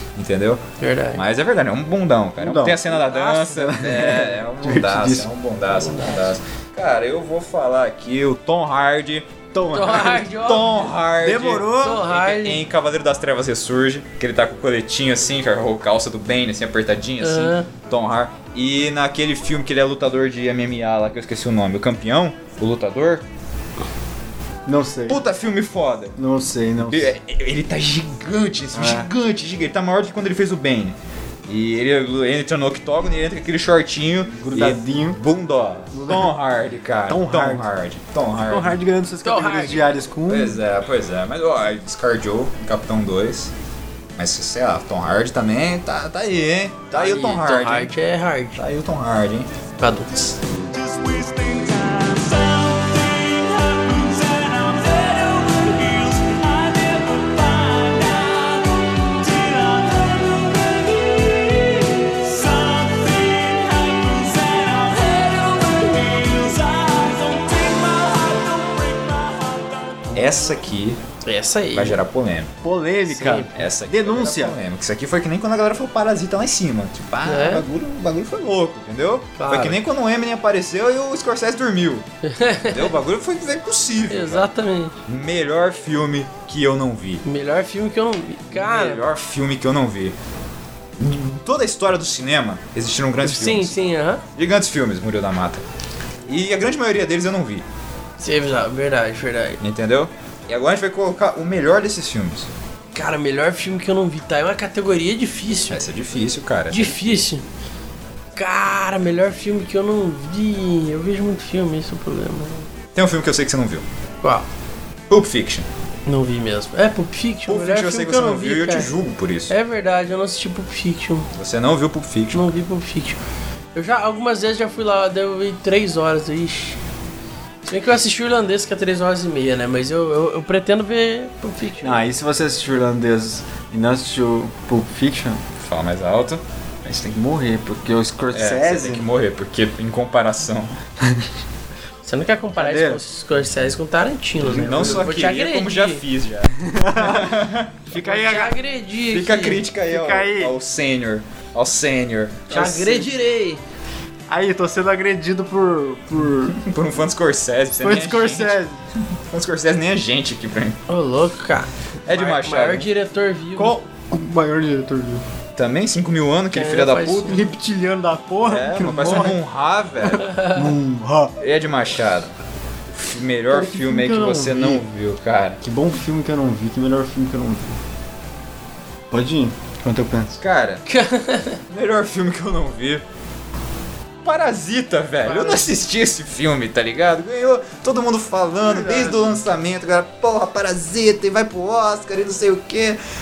Entendeu? Verdade. Mas é verdade, é um bundão, cara. Bundão. né? Tem a cena da dança. É, é um bundaço, é um bundaço, um bundaço. Cara, eu vou falar aqui o Tom Hardy. Tom Tom Hardy, ó. Tom Hardy. Demorou. Tom Hardy. Em, em Cavaleiro das Trevas Ressurge, que ele tá com o coletinho assim, cara, com a calça do Bane, assim, apertadinha, assim. Aham. Tom Hardy. E naquele filme que ele é lutador de MMA lá, que eu esqueci o nome, o campeão, o lutador. Não sei. Puta filme foda. Não sei, não sei. Ele, ele tá gigante, esse Ah. gigante, gigante. Ele tá maior do que quando ele fez o Bane. E ele, ele entra no octógono e ele entra com aquele shortinho. Grudadinho. E bundó. Tom Hardy, cara. Tom Hardy. Hardy. Tom Hardy. Tom Hardy ganhando suas Tom categorias Hardy. diárias com um. Pois é, pois é. Mas, ó, descardiou em Capitão 2. Mas, sei lá, Tom Hardy também tá, tá aí, hein? Tá aí, o Tom Hardy. hein? é hard. Tá aí o Tom Hardy, hein? Pra adultos. Just wasting time. Something happens and I'm head over heels. I never find out till I'm head over heels. Something happens and I'm head over heels. I don't take my heart, don't break my heart. Don't Essa aqui É Essa aí. vai gerar polêmica. Polêmica. Sim. Essa aqui Denúncia. vai gerar polêmica. Isso aqui foi que nem quando a galera falou parasita lá em cima. Tipo, ah, É. o, bagulho, o bagulho foi louco, entendeu? Claro. Foi que nem quando o Eminem apareceu e o Scorsese dormiu. entendeu? O bagulho foi é impossível. Exatamente. Melhor filme que eu não vi. Melhor filme que eu não vi. Cara, Melhor filme que eu não vi. Em toda a história do cinema existiram grandes sim, filmes. sim, aham. Gigantes filmes, Murilo da Mata. E a grande maioria deles eu não vi, Sim, é verdade, verdade. entendeu? E agora a gente vai colocar o melhor desses filmes. Cara, melhor filme que eu não vi, tá? É uma categoria difícil. Essa é difícil, cara. Difícil. Cara, melhor filme que eu não vi. Eu vejo muito filme, esse é o problema. Tem um filme que eu sei que você não viu. Qual? Pulp Fiction. Não vi mesmo. É Pulp Fiction, o Pulp melhor Fiction eu filme sei que que você eu não não viu e vi, eu te cara. julgo por isso. É verdade, eu não assisti Pulp Fiction. Você não viu Pulp Fiction. Não vi Pulp Fiction. Eu já, algumas vezes já fui lá, daí eu vi 3 horas, ixi. Se bem que eu assisti o irlandês, que é 3 horas e meia, né? Mas eu, eu, eu pretendo ver Pulp Fiction. Ah, e se você assistiu Irlandês e não assistiu Pulp Fiction, Fala mais alto. aí você tem que morrer, porque o É, Scorsese... você tem que morrer, porque em comparação. Você não quer comparar isso Cadê? com os Scorsese com Tarantino, né? Não Eu só vou te queria, como já agredir. fiz já. Fica Vou aí, te a... agredi Fica a aqui. crítica aí, Fica ao, aí. ao sênior. Ao sênior. Te Ao sênior. agredirei. aí, tô sendo agredido por... por... Por um fã do Scorsese. Você Foi nem é Scorsese. gente. Fã do Scorsese nem é gente aqui pra mim. Ô, louco, cara. É de Maior- Machado. Maior né? diretor vivo. Qual? O maior diretor vivo. Também, 5 mil anos, aquele É, filho da faz- puta. Reptiliano da porra. É, que não mano, parece um morre. Munhá, velho. Hum, ha. Ed Machado. F- Melhor Cara, que filme aí que filme que eu você não não viu, cara. Que bom filme que eu não vi, que melhor filme que eu não vi. Pode ir, enquanto eu penso. Cara, melhor filme que eu não vi. Parasita, velho. Eu não assisti esse filme, tá ligado? Ganhou todo mundo falando desde o lançamento, cara. Porra, Parasita, e vai pro Oscar e não sei o quê.